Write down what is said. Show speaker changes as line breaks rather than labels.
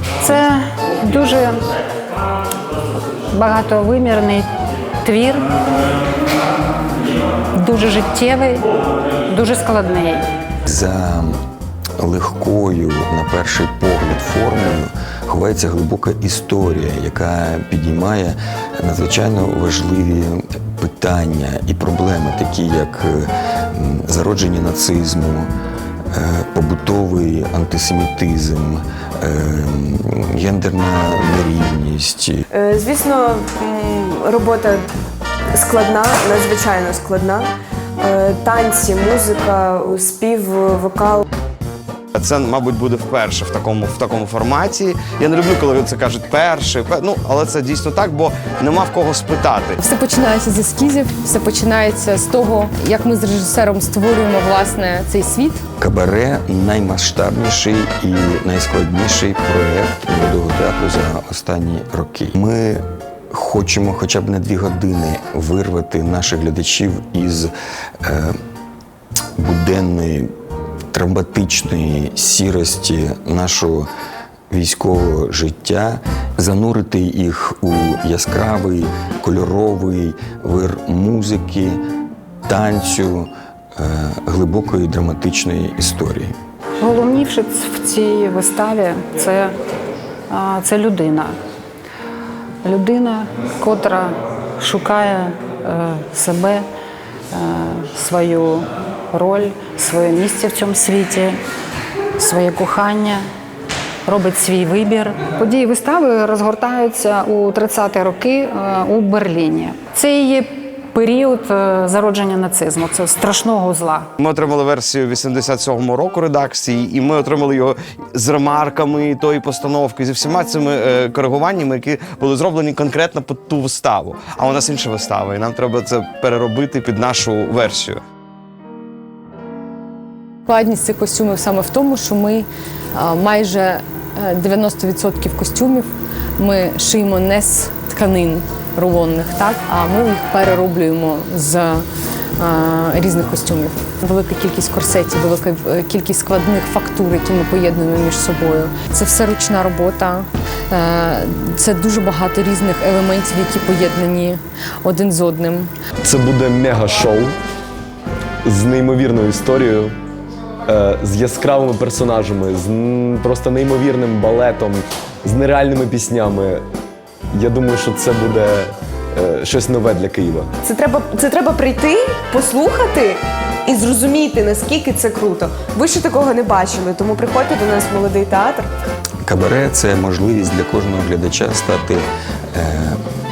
Це дуже багатовимірний твір, дуже життєвий, дуже складний.
За легкою, на перший погляд, формою ховається глибока історія, яка підіймає надзвичайно важливі питання і проблеми, такі як зародження нацизму, побутовий антисемітизм, е, гендерна нерівність.
Е, Звісно, робота складна, надзвичайно складна. Е, Танці, музика, спів, вокал.
Це, мабуть, буде вперше в такому, в такому форматі. Я не люблю, коли це кажуть перший, пе- ну, але це дійсно так, бо нема в кого спитати.
Все починається з ескізів, все починається з того, як ми з режисером створюємо власне цей світ.
Кабаре наймасштабніший і найскладніший проєкт молодого театру за останні роки. Ми хочемо хоча б на дві години вирвати наших глядачів із е, буденної травматичної сірості нашого військового життя, занурити їх у яскравий кольоровий вир музики, танцю, е, глибокої драматичної історії.
Головніше в цій виставі це, це людина. Людина, котра шукає е, себе, е, свою роль, своє місце в цьому світі, своє кохання, робить свій вибір. Події вистави розгортаються у 30-ті роки е, у Берліні. Це є період е, зародження нацизму, це страшного зла.
Ми отримали версію 87-го року редакції, і ми отримали його з ремарками тої постановки, зі всіма цими е, коригуваннями, які були зроблені конкретно під ту виставу. А у нас інша вистава, і нам треба це переробити під нашу версію.
Складність цих костюмів саме в тому, що ми майже е, 90% костюмів ми шиємо не з тканин рулонних, так а ми їх перероблюємо з а, різних костюмів. Велика кількість корсетів, велика е, кількість складних фактур, які ми поєднуємо між собою. Це все ручна робота. Е, Це дуже багато різних елементів, які поєднані один з одним.
Це буде мега-шоу з неймовірною історією, е, з яскравими персонажами, з просто неймовірним балетом, з нереальними піснями. Я думаю, що це буде е, щось нове для Києва.
Це треба, це треба прийти, послухати і зрозуміти, наскільки це круто. Ви ще такого не бачили, тому приходьте до нас в молодий театр.
Кабаре це можливість для кожного глядача стати е,